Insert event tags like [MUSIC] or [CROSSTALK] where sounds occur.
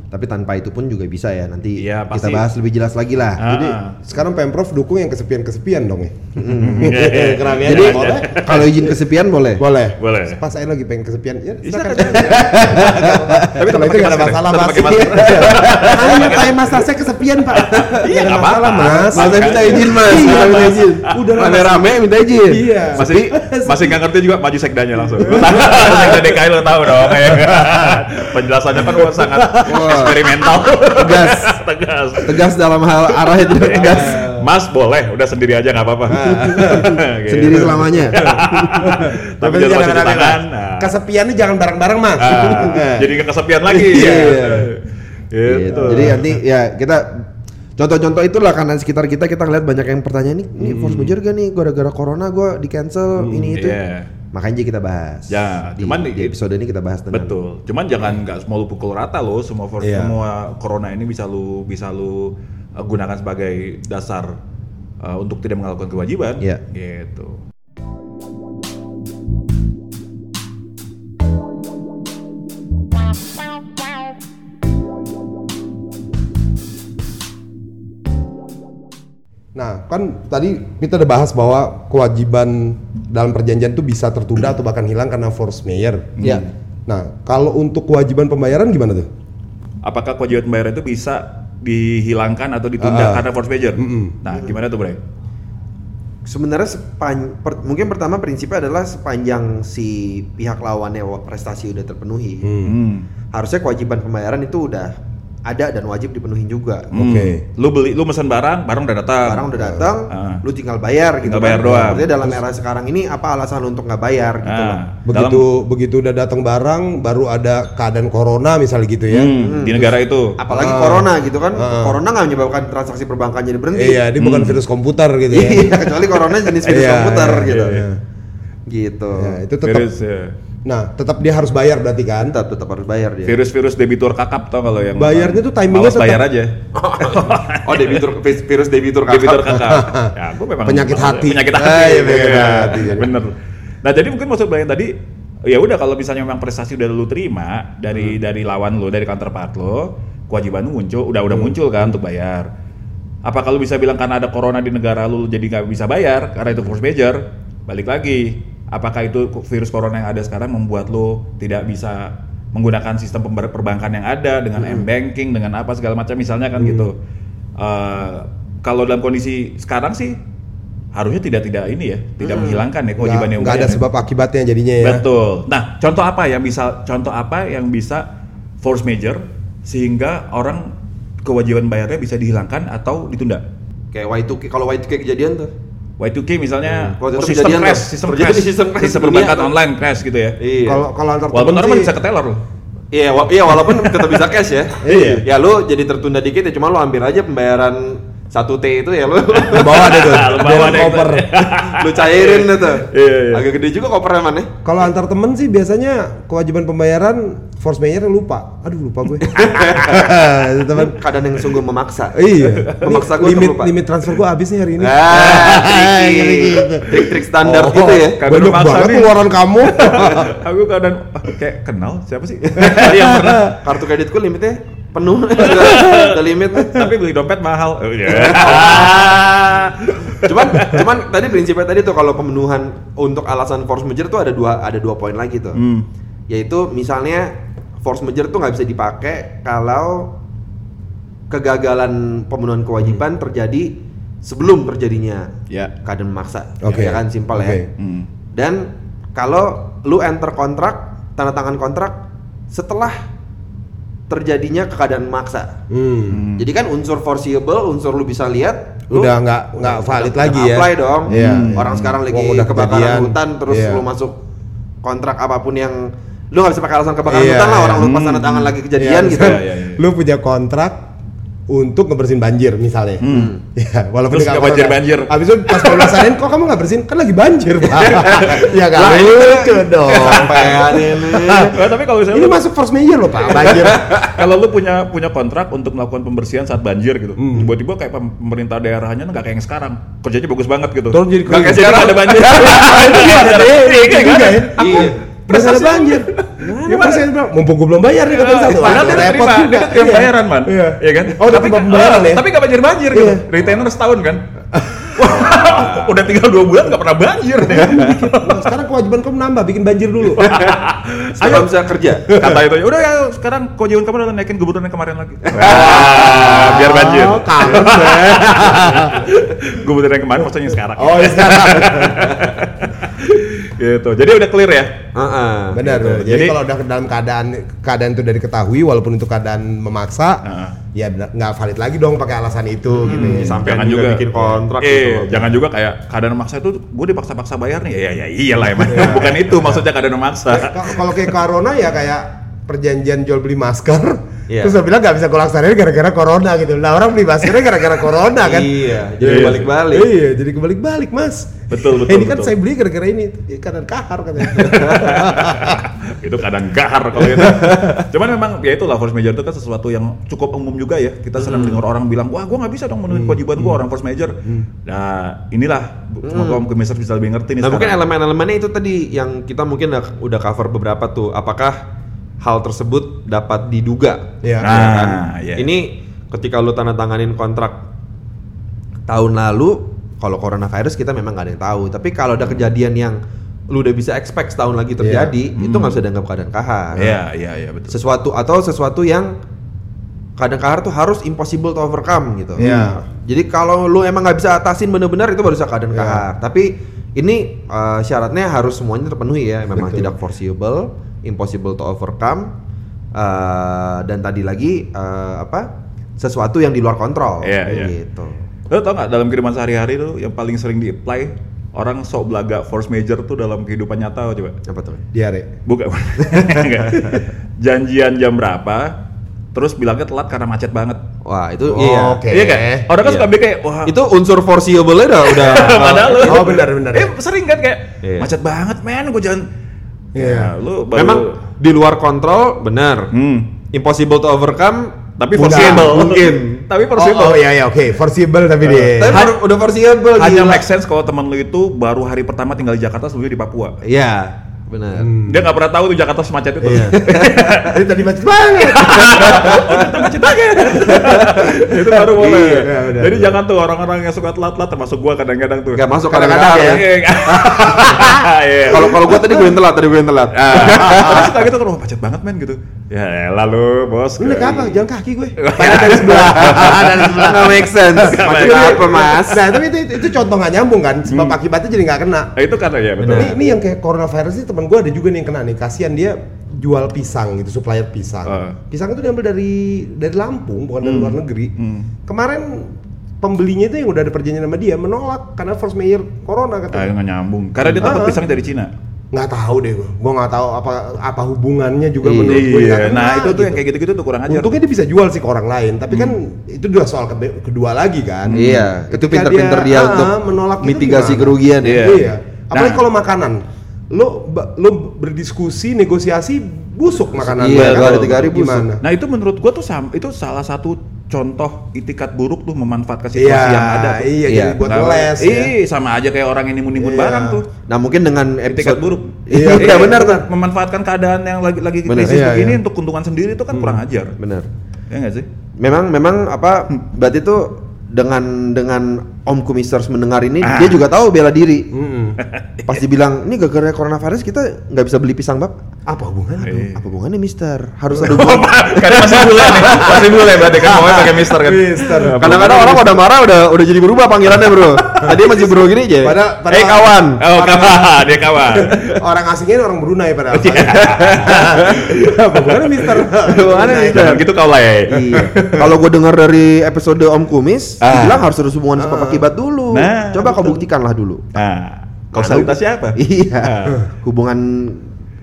Tapi tanpa itu pun juga bisa ya nanti Iya, pasti. kita bahas lebih jelas lagi lah. Jadi Ah. Mm-hmm. sekarang Pemprov dukung yang kesepian-kesepian dong ya. [LAUGHS] Iya, Keramaian Jadi nggak [LAUGHS] boleh. kalau izin kesepian boleh. Boleh. Boleh. Pas saya lagi pengen kesepian, ya Ya, silakan. silakan. [LAUGHS] Kalau tapi itu tetap pakai nggak ada masker masalah, Mas. tetap Iya. pakai masker Saya mau tanya Mas saya kesepian, Pak. Iya, nggak apa-apa. Mas. Mas saya minta izin mas, Iya, Saya minta Mas. izin. Udah lah, Rame Mas. rame minta izin. Iya. masih masih nggak ngerti juga maju sekdanya [LAUGHS] langsung sekda DKI lo tahu dong ya. penjelasannya kan sangat eksperimental Tegas. [LAUGHS] tegas Tegas dalam hal arahnya tidak tegas. Mas boleh, udah sendiri aja nggak apa-apa. [LAUGHS] Gitu. Sendiri selamanya. Tapi Tapi jangan jangan cuci rame-rame, tangan. Mas. Nah. Kesepiannya jangan bareng-bareng mas. Ah, [LAUGHS] jadi nggak kesepian lagi. Iya. Gitu. Gitu. Jadi nanti ya kita contoh-contoh itulah kanan sekitar kita kita lihat banyak yang pertanyaan nih, ini Hmm. force majeure gak nih gara-gara corona gua di cancel ini itu. iya. Makanya kita bahas. Ya, di, cuman di di- episode ini kita bahas tentang Betul. Cuman jangan nggak semua lu pukul rata lo, semua for- Iya. semua corona ini bisa lu bisa lu uh, gunakan sebagai dasar uh, untuk tidak melakukan kewajiban. Iya. Gitu. Nah, kan tadi kita udah bahas bahwa kewajiban dalam perjanjian itu bisa tertunda atau bahkan hilang karena force majeure. Iya. Nah, kalau untuk kewajiban pembayaran gimana tuh? Apakah kewajiban pembayaran itu bisa dihilangkan atau ditunda Ah. karena force majeure? Mm-mm. Nah, gimana tuh, Bre? sebenarnya sepan, per- mungkin pertama prinsipnya adalah sepanjang si pihak lawannya wa- prestasi udah terpenuhi Mm. Hmm. harusnya kewajiban pembayaran itu udah ada dan wajib dipenuhi juga Hmm. Oke. Lu beli lu pesan barang, barang udah datang. barang udah datang Ah. lu tinggal bayar gitu Tinggal bayar doang. Maksudnya dalam era sekarang ini apa alasan lu untuk nggak bayar gitu Nah, loh Begitu begitu udah datang barang, baru ada keadaan corona misalnya gitu ya. dalam- hmm, di negara itu. apalagi Ah. corona gitu kan Ah. corona nggak menyebabkan transaksi perbankan jadi berhenti [LAUGHS] Iya, ini Hmm. bukan virus komputer gitu ya. Iya, kecuali corona jenis virus Iya, komputer iya, gitu iya. gitu Nah, itu tetap Virus ya. Nah, tetap dia harus bayar berarti kan? tetap tetap harus bayar dia Virus-virus debitur kakap tau kalau yang Bayarnya tuh timingnya Malas bayar tetap- aja. oh debitur [LAUGHS] virus debitur debitur kakak. ya, gua memang Penyakit hati. Penyakit hati. Ah, iya, penyakit Iya, hati. Bener. Nah, jadi mungkin maksud Brian tadi ya udah kalau misalnya memang prestasi udah lu terima dari dari lawan lu, dari counterpart lu, kewajiban lu muncul, udah udah muncul kan untuk bayar. Apa kalau bisa bilang karena ada corona di negara lu jadi nggak bisa bayar karena itu force major? Balik lagi, apakah itu virus corona yang ada sekarang membuat lu tidak bisa menggunakan sistem pember- perbankan yang ada dengan m-banking dengan apa segala macam misalnya kan gitu. Eh, kalau dalam kondisi sekarang sih harusnya tidak tidak ini ya, tidak menghilangkan ya Nggak, kewajibannya nggak ada UMR ya. sebab akibatnya jadinya ya. Betul. Nah, contoh apa yang bisa contoh apa yang bisa force major sehingga orang kewajiban bayarnya bisa dihilangkan atau ditunda. kayak Y2K kalau Y2K kejadian tuh Y2K misalnya oh, Hmm. Waktu itu sistem kejadian crash, tuh. sistem Terjadi crash, sistem crash dunia perbankan tuh. online crash gitu ya. iya Kalau kalau antar Walaupun temen orang sih- bisa keteler [LAUGHS] loh. iya wa- iya walaupun tetap bisa cash ya [LAUGHS] Iya. ya lu jadi tertunda dikit ya cuma lu ambil aja pembayaran 1 T itu [LAUGHS] ya lu Lu bawa deh [LAUGHS] tuh. Lu Biar bawa deh itu. koper. lu cairin deh tuh Iya, iya. agak gede juga kopernya ya. mana [LAUGHS] Kalau antar temen sih biasanya kewajiban pembayaran force majeure lupa. Aduh lupa [LAUGHS] gue. teman. kadang yang sungguh memaksa Iya. Ini Memaksa gua untuk limit lupa. limit transfer gue habis nih hari [LAUGHS] ini. Nah, Ngeri tricky. gitu. trik-trik standar Oh, gitu ya. Kagak Banyak ada maksa banget nih. pengeluaran [LAUGHS] kamu. Aku kadang ah, kayak kenal siapa [LAUGHS] sih? Iya, Yang Kan [LAUGHS] pernah kartu kreditku limitnya [LAUGHS] penuh. Udah limit. Tapi beli dompet mahal. Oh, iya. [LAUGHS] Ah. cuman cuman tadi prinsipnya tadi tuh kalau pemenuhan untuk alasan force majeure tuh ada dua ada dua poin lagi tuh Hmm. yaitu misalnya force majeure tuh nggak bisa dipakai kalau kegagalan pemenuhan kewajiban terjadi sebelum terjadinya Ya. keadaan maksa Oke. ya kan simpel Oke. ya Hmm. dan kalau lu enter kontrak tanda tangan kontrak setelah terjadinya keadaan maksa Hmm. jadi kan unsur foreseeable, unsur lu bisa lihat, lu Udah nggak nggak valid lagi ya. Apply dong. Iya. Hmm. Orang sekarang lagi Wah, udah kebakaran kejadian. hutan terus Iya. lu masuk kontrak apapun yang lu nggak bisa pakai alasan kebakaran Iya, hutan lah iya. orang lu pas tanda tangan lagi kejadian Iya, gitu. misalnya Iya, iya, iya. Lu punya kontrak untuk ngebersihin banjir misalnya. Hmm. Hmm. [LAUGHS] Ya, walaupun Terus nggak nggak banjir-banjir. Habis itu pas pembahasannya kok kamu nggak bersihin? Kan lagi banjir, Pak. Iya. [LAUGHS] ya kan Lah, ini- lucu dong. ya. Sampean ini. Nah, [LAUGHS] tapi kalau misalnya Ini lu- masuk force majeure loh, Iya. Pak, banjir. kalau lu punya punya kontrak untuk melakukan pembersihan saat banjir gitu Hmm. tiba-tiba kayak pem- pemerintah daerahnya nggak kayak yang sekarang kerjanya bagus banget gitu Terus jadi nggak kayak kerja. sekarang ada [LAUGHS] banjir Itu juga ada deh, Iya, itu kan? juga ya. Iya. Udah ada banjir. Ya pas saya bilang, mumpung gue belum bayar nih kata satu. Padahal Aduh, dia terima, dia terima Iya. bayaran man, Iya. Iya kan? Oh, udah terima pembayaran ah, ya? Tapi nggak banjir banjir Iya. gitu. Retainer setahun kan. [LAUGHS] Wah, udah tinggal dua bulan nggak pernah banjir. [LAUGHS] ya. Nah, sekarang kewajiban kamu nambah, bikin banjir dulu. Ayo bisa kerja. Kata itu, udah ya sekarang kewajiban kamu udah naikin gubernur yang kemarin lagi. Wah, biar banjir. Oh, kangen deh. Oh, iya. iya. [LAUGHS] Gubernur yang kemarin maksudnya yang sekarang. Oh, ya sekarang. gitu. Jadi udah clear ya. Heeh. Benar. Gitu. benar. Jadi, Jadi- kalau udah dalam keadaan keadaan itu dari ketahui walaupun itu keadaan memaksa, Heeh. ya benar- nggak valid lagi dong pakai alasan itu gitu. ya. Sampai Jangan juga juga. bikin kontrak eh, gitu. loh. jangan juga kayak keadaan maksa itu gue dipaksa-paksa bayar nih. Ya ya iyalah emang Iya. [LAUGHS] bukan itu maksudnya keadaan Ka- [LAUGHS] maksa. Kalau kayak corona ya kayak perjanjian jual beli masker. Iya. Terus dia bilang nggak bisa gue laksanain gara-gara corona gitu. Nah orang beli maskernya gara-gara corona kan. Iya, Iya. jadi balik-balik. Iya, jadi kebalik-balik mas. Betul, betul, Ini kan betul. saya beli gara-gara ini, Ini keadaan kahar [LAUGHS] katanya. itu kadang gahar kalau itu. Cuman memang ya itulah force major itu kan sesuatu yang cukup umum juga ya. Kita Hmm. sering dengar orang bilang, "Wah, gua nggak bisa dong memenuhi kewajiban gua orang force major." Hmm. Nah, inilah bu- semoga Om Kemister bisa lebih ngerti nih Nah mungkin sekarang. elemen-elemennya itu tadi yang kita mungkin udah- udah cover beberapa tuh. Apakah hal tersebut dapat diduga? Iya. Nah, Ya kan? iya. Ini ketika lu tanda tanganin kontrak tahun lalu, kalau coronavirus kita memang nggak ada yang tahu. Tapi kalau ada kejadian yang lu udah bisa expect setahun lagi terjadi, itu nggak bisa dianggap keadaan kahar. Hmm. Iya, iya, iya betul. Sesuatu atau sesuatu yang kadang kahar tuh harus impossible to overcome gitu. Iya. Jadi kalau lu emang nggak bisa atasin bener-bener itu baru bisa keadaan kahar. Tapi ini eh, syaratnya harus semuanya terpenuhi ya. Memang Betul. tidak foreseeable, impossible to overcome, eh, dan tadi lagi eh, apa sesuatu yang di luar kontrol. Iya, iya. Gitu. Lo tau nggak dalam kehidupan sehari-hari tuh yang paling sering di-apply orang sok belaga force major tuh dalam kehidupan nyata coba. Apa tuh? Diare. [LAUGHS] Bukan. Nggak. Janjian jam berapa? Terus bilangnya telat karena macet banget. Wah itu Oh, iya. oke. Iya kan? Orang kan Iya. suka mikir kayak wah Itu unsur foreseeable nya udah. [LAUGHS] padahal lu. Oh, benar, benar. Eh sering kan kayak Iya. macet banget men gua jalan. Iya. Ya, lu baru memang di luar kontrol benar. hmm. Impossible to overcome. Tapi Mungkin, foreseeable. [LAUGHS] mungkin. Tapi Nah. foreseeable. Oh, oh iya iya oke, foreseeable tapi dia. Tapi baru- udah foreseeable. Hanya gila. make sense kalau temen lu itu baru hari pertama tinggal di Jakarta sebelumnya di Papua. Iya, benar. Hmm. Dia nggak pernah tahu tuh Jakarta semacet itu. Iya. [LAUGHS] Ini tadi macet banget. [LAUGHS] itu baru boleh. Iya, iya, benar, Jadi benar. jangan tuh orang-orang yang suka telat-telat termasuk gua kadang-kadang tuh. Gak masuk Kadang-kadang ya. kadang-kadang ya. Iya. [LAUGHS] Iya. [LAUGHS] Kalau kalau gua tadi gue yang telat, tadi gue yang telat. Ah, [LAUGHS] tapi suka gitu kan, wah macet banget men gitu. Ya lalu bos. Iya. Lu naik apa? Jalan kaki gue. Padahal dari [LAUGHS] sebelah. Dari sebelah nggak make sense. Macam make apa mas? Nah, tapi itu, itu, itu contoh nggak nyambung kan, sebab Hmm. akibatnya jadi nggak kena. Nah, itu karena ya betul. Ini, ini yang kayak coronavirus ini teman gue ada juga nih yang kena nih. Kasihan dia jual pisang gitu, supplier pisang. Ah. Pisang itu diambil dari dari Lampung, bukan dari luar negeri. Hmm. Kemarin pembelinya itu yang udah ada perjanjian sama dia menolak karena first mayor corona Ah, katanya. nggak nyambung. Karena dia takut Ah. pisang dari Cina. Nggak tahu deh gue. Gue nggak tahu apa apa hubungannya juga Iya, menurut gue. nggak Iya. kena, Nah itu tuh gitu. yang kayak gitu-gitu tuh kurang ajar. Untungnya dia bisa jual sih ke orang lain, tapi kan Hmm. itu juga soal kebe- kedua lagi kan. Iya, itu Ketika pinter-pinter dia ah, untuk menolak itu mitigasi gimana? kerugian ya. Iya. Iya. Apalagi Nah. kalau makanan, lo ba- lo berdiskusi, negosiasi, busuk makanan. Iya, ya kan? dua hari, tiga hari busuk. Gimana? Nah itu menurut gua tuh sam- itu salah satu contoh itikat buruk tuh memanfaatkan situasi Iya, yang ada. Iya. tuh. iya, Iya. jadi buat Nggak- les. ya. Ih, sama aja kayak orang yang nimbun-nimbun Iya. barang tuh. Nah mungkin dengan Etikat episode buruk. Iya, Iya, benar tuh. Memanfaatkan keadaan yang lagi lagi Benar. krisis Iya, begini iya. untuk keuntungan sendiri itu kan kurang ajar. Benar. Ya nggak sih? Memang memang apa? Berarti tuh dengan dengan Om Kumisers mendengar ini dia juga tahu bela diri. Mm-mm. [LAUGHS] Pas dibilang ini gara-gara coronavirus kita nggak bisa beli pisang bab. Apa hubungannya? Iya. Apa hubungannya Mister? Harus ada hubungan. Karena masih bule nih, masih bule berarti kan mau pakai Mister kan. Mister. Kadang-kadang orang udah marah udah udah jadi berubah panggilannya [LAUGHS] bro. Tadi masih bro gini aja. Padahal- eh padahal- kawan. Oh kawan, dia kawan. [LAUGHS] orang asingnya orang Brunei pada Iya. apa [LAUGHS] hubungannya Mister? Hubungannya, Brunei. Mister. Jangan gitu kau lah ya. Iya. Kalau gue dengar dari episode Om Kumis, Ah. bilang harus ada hubungan sebab akibat dulu. Nah, Coba kau betul. buktikanlah dulu. Nah, kausalitasnya apa? [LAUGHS] Ah. Iya. hubungan